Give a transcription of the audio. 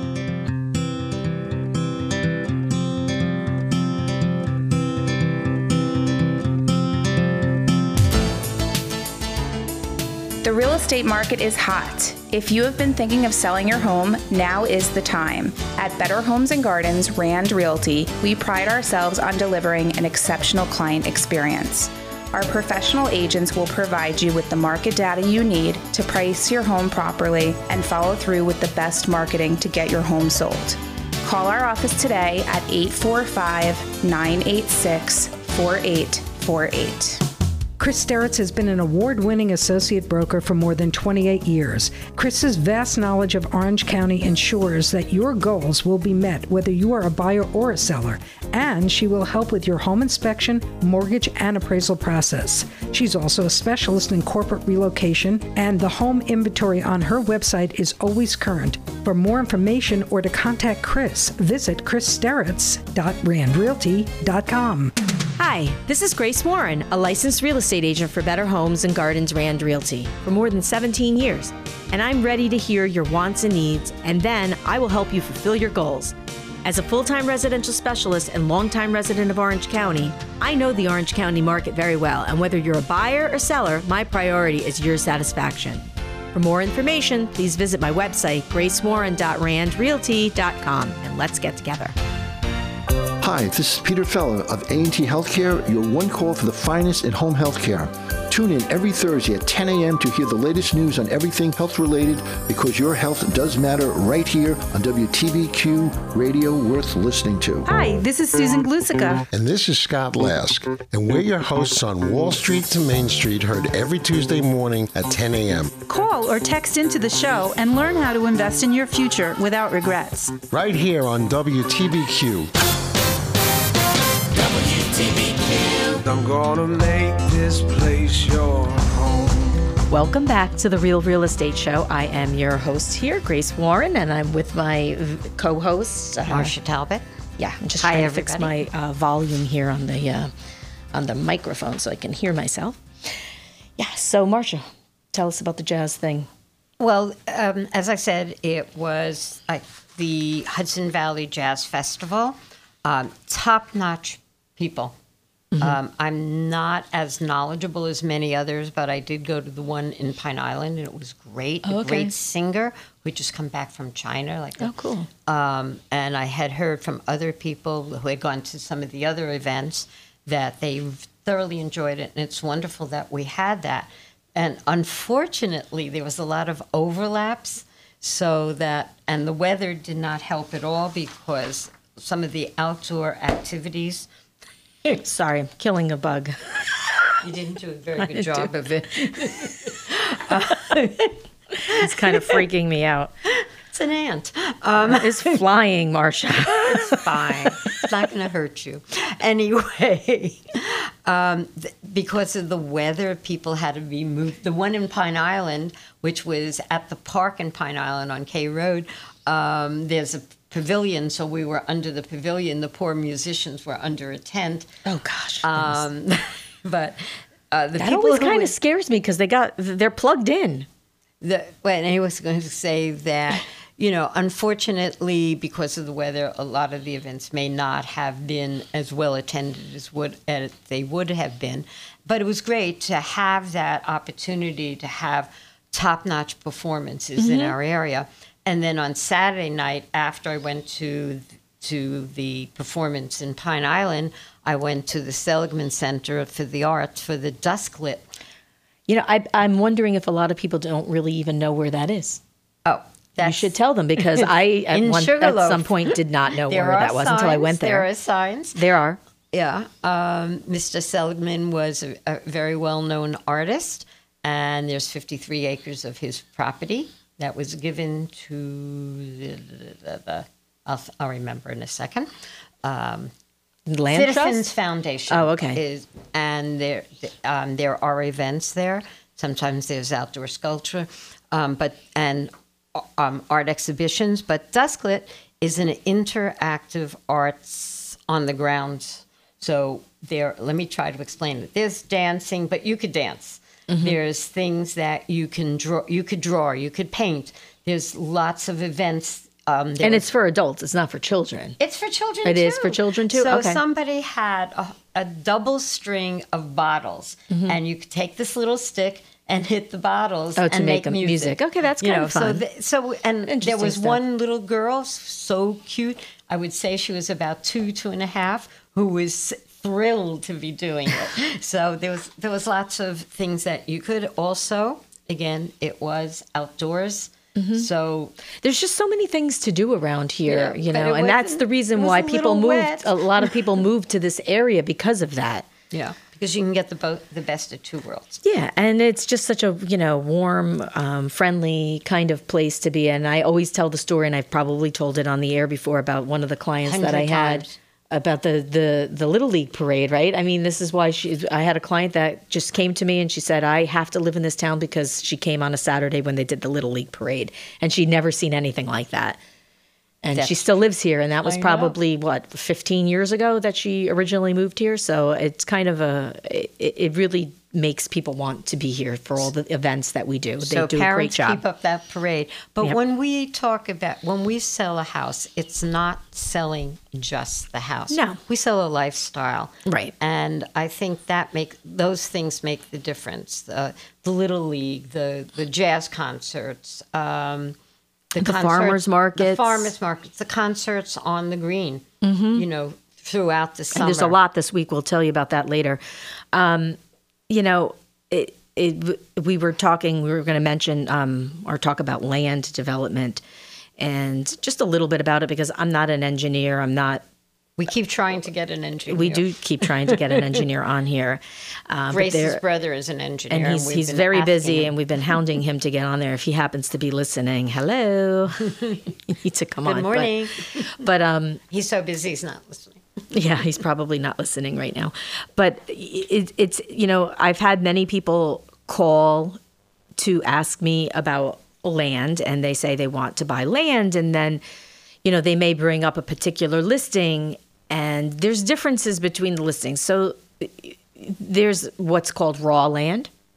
Estate market is hot. If you have been thinking of selling your home, now is the time. At Better Homes and Gardens Rand Realty, we pride ourselves on delivering an exceptional client experience. Our professional agents will provide you with the market data you need to price your home properly and follow through with the best marketing to get your home sold. Call our office today at 845 986 4848. Chris Steritz has been an award winning associate broker for more than 28 years. Chris's vast knowledge of Orange County ensures that your goals will be met whether you are a buyer or a seller, and she will help with your home inspection, mortgage, and appraisal process. She's also a specialist in corporate relocation, and the home inventory on her website is always current. For more information or to contact Chris, visit chrissteritz.randrealty.com. Hi, this is Grace Warren, a licensed real estate agent for Better Homes and Gardens Rand Realty for more than 17 years. And I'm ready to hear your wants and needs, and then I will help you fulfill your goals. As a full time residential specialist and longtime resident of Orange County, I know the Orange County market very well, and whether you're a buyer or seller, my priority is your satisfaction. For more information, please visit my website, gracewarren.randrealty.com, and let's get together. Hi, this is Peter Feller of A&T Healthcare, your one call for the finest in home healthcare. Tune in every Thursday at 10 a.m. to hear the latest news on everything health related because your health does matter right here on WTBQ Radio worth listening to. Hi, this is Susan Glusica. And this is Scott Lask. And we're your hosts on Wall Street to Main Street, heard every Tuesday morning at 10 a.m. Call or text into the show and learn how to invest in your future without regrets. Right here on WTBQ. I'm gonna make this place your home. Welcome back to the Real Real Estate Show. I am your host here, Grace Warren, and I'm with my co-host, uh, Marsha Talbot. Yeah, I'm just Hi, trying to fix my uh, volume here on the uh, on the microphone so I can hear myself. Yeah. So, Marsha, tell us about the jazz thing. Well, um, as I said, it was uh, the Hudson Valley Jazz Festival. Um, Top notch people. Um, I'm not as knowledgeable as many others, but I did go to the one in Pine Island, and it was great. Oh, A okay. great singer who just come back from China. Like, Oh, cool. Um, and I had heard from other people who had gone to some of the other events that they thoroughly enjoyed it, and it's wonderful that we had that. And unfortunately, there was a lot of overlaps, so that and the weather did not help at all because some of the outdoor activities. Sorry, I'm killing a bug. You didn't do a very good job of it. It's kind of freaking me out. It's an ant. Um, It's flying, Marsha. It's fine. it's not going to hurt you. Anyway, um, th- because of the weather, people had to be moved. The one in Pine Island, which was at the park in Pine Island on K Road, um, there's a pavilion, so we were under the pavilion. The poor musicians were under a tent. Oh gosh. Um, but uh, the that always kind of scares me because they got they're plugged in. the, well, and I was going to say that, you know, unfortunately, because of the weather, a lot of the events may not have been as well attended as would as they would have been. But it was great to have that opportunity to have top-notch performances in our area. And then on Saturday night, after I went to to the performance in Pine Island, I went to the Seligmann Center for the Arts for the Dusk Lit. You know, I, I'm wondering if a lot of people don't really even know where that is. Oh, that's you should tell them because I at, one, at some point did not know where that was until I went there. There are signs. There are. Yeah. Um, Mr. Seligmann was a, a very well known artist, and there's 53 acres of his property that was given to the. the, the, I'll, I'll remember in a second. Um, Land Citizens Trust. Foundation. Oh, okay. Is, and there, um, there are events there. Sometimes there's outdoor sculpture, um, but and um, art exhibitions. But Dusklit is an interactive arts on the grounds. So there, let me try to explain it. There's dancing, but you could dance. Mm-hmm. There's things that you can draw. You could draw. You could paint. There's lots of events. Um, and it's for adults. It's not for children. it's for children It too. is for children, too? So Okay. somebody had a, a double string of bottles, Mm-hmm. and you could take this little stick and hit the bottles Oh, to and make make, music. music. Okay, that's you kinda fun. So, th- so and there was stuff. one little girl, so cute. I would say she was about two, two and a half, who was thrilled to be doing it. so there was there was lots of things that you could also. Again, it was outdoors. So There's just so many things to do around here, Yeah, you know, and that's the reason why people moved. wet. A lot of people moved to this area because of that. yeah, because you can get the both the best of two worlds. Yeah, and it's just such a you know warm, um, friendly kind of place to be. And I always tell the story, and I've probably told it on the air before about one of the clients that I Hundred had times. About the the the little league parade. Right? I mean, this is why she. I had a client that just came to me and she said, "I have to live in this town because she came on a Saturday when they did the little league parade, and she'd never seen anything like that." And she still lives here, and that was I know. probably what 15 years ago that she originally moved here. So it's kind of a it, it really makes people want to be here for all the events that we do. They so do a great parents job. keep up that parade. But Yep. when we talk about when we sell a house, it's not selling just the house. No. we sell a lifestyle. Right. And I think that make those things make the difference. The, the little league, the the jazz concerts. Um, the, The concerts- farmers markets. the farmers markets, the concerts on the green. You know, throughout the summer. And there's a lot this week. We'll tell you about that later. Um, you know, it, it, we were talking, we were going to mention um, or talk about land development and just a little bit about it because I'm not an engineer. I'm not, We keep trying to get an engineer. we do keep trying to get an engineer on here. Uh, but Grace's brother is an engineer, and he's we've very busy, him. and we've been hounding him to get on there. If he happens to be listening, hello, you need to come on. Good But- morning. But, um, He's so busy, he's not listening. yeah, he's probably not listening right now. But it, it's you know I've had many people call to ask me about land, and they say they want to buy land, and then you know they may bring up a particular listing, and there's differences between the listings. So there's what's called raw land,